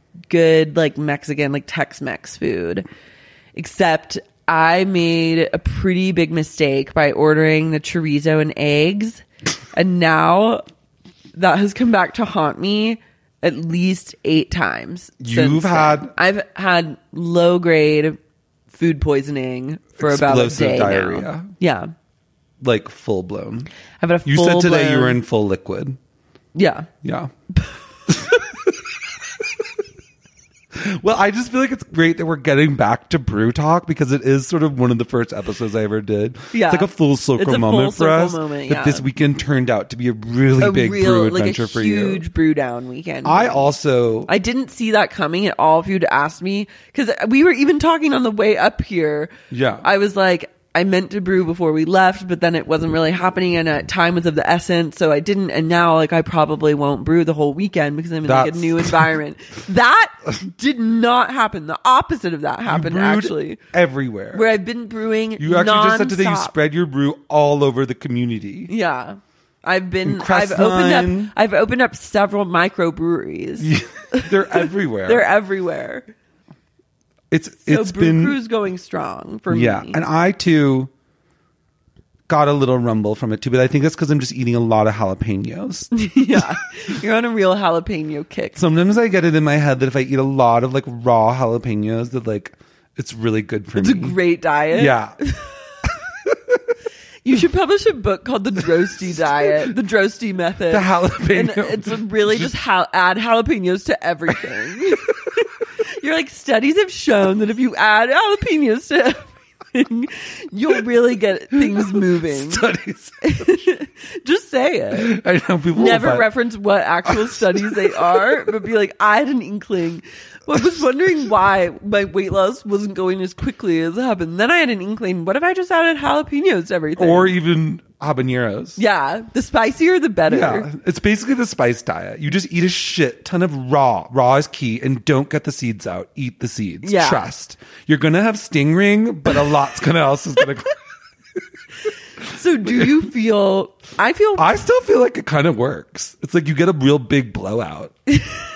good like Mexican like Tex-Mex food. Except I made a pretty big mistake by ordering the chorizo and eggs, and now that has come back to haunt me at least eight times. You've since then. had- I've had low grade food poisoning for about a Explosive day now. diarrhea. Yeah, like full blown. I've had a. You said today you full-blown- were in full liquid. Yeah. Yeah. well, I just feel like it's great that we're getting back to brew talk because it is sort of one of the first episodes I ever did. Yeah. It's like a full circle It's a full moment for circle us. moment, That yeah. this weekend turned out to be a really a big real, brew like adventure a for huge you. brew down weekend. I also I didn't see that coming at all. If you'd asked me, because we were even talking on the way up here. Yeah. I was like, I meant to brew before we left, but then it wasn't really happening, and uh, time was of the essence, so I didn't. And now, like, I probably won't brew the whole weekend because I'm in like a That's- new environment. that did not happen. The opposite of that you happened brewed actually. everywhere. Where I've been brewing, you actually just said today you nonstop. spread your brew all over the community. Yeah. I've been And I've opened Crestline. up I've opened up several microbreweries. They're everywhere. They're everywhere. it's So it's Brew been Crew's going strong for yeah, me. and I too got a little rumble from it too, but I think that's because I'm just eating a lot of jalapenos. yeah. You're on a real jalapeno kick. Sometimes I get it in my head that if I eat a lot of like raw jalapenos, that like it's really good for It's a me. great diet. yeah, You should publish a book called The Drosty Diet, The Drosty Method. The jalapeno- And it's really just how add jalapenos to everything. You're like, studies have shown that if you add jalapenos to everything, you'll really get things moving. studies. Just say it. I know people will never buy- reference what actual studies they are, but be like, I had an inkling. Well, I was wondering why my weight loss wasn't going as quickly as it happened. Then I had an inkling. What if I just added jalapenos to everything? or even habaneros. yeah, the spicier the better. Yeah, it's basically the spice diet. You just eat a shit ton of raw. Raw is key, and don't get the seeds out. Eat the seeds. Yeah. Trust. You're gonna have stingring, but a lot's gonna else is gonna. So do you feel? I feel. I still feel like it kind of works. It's like you get a real big blowout,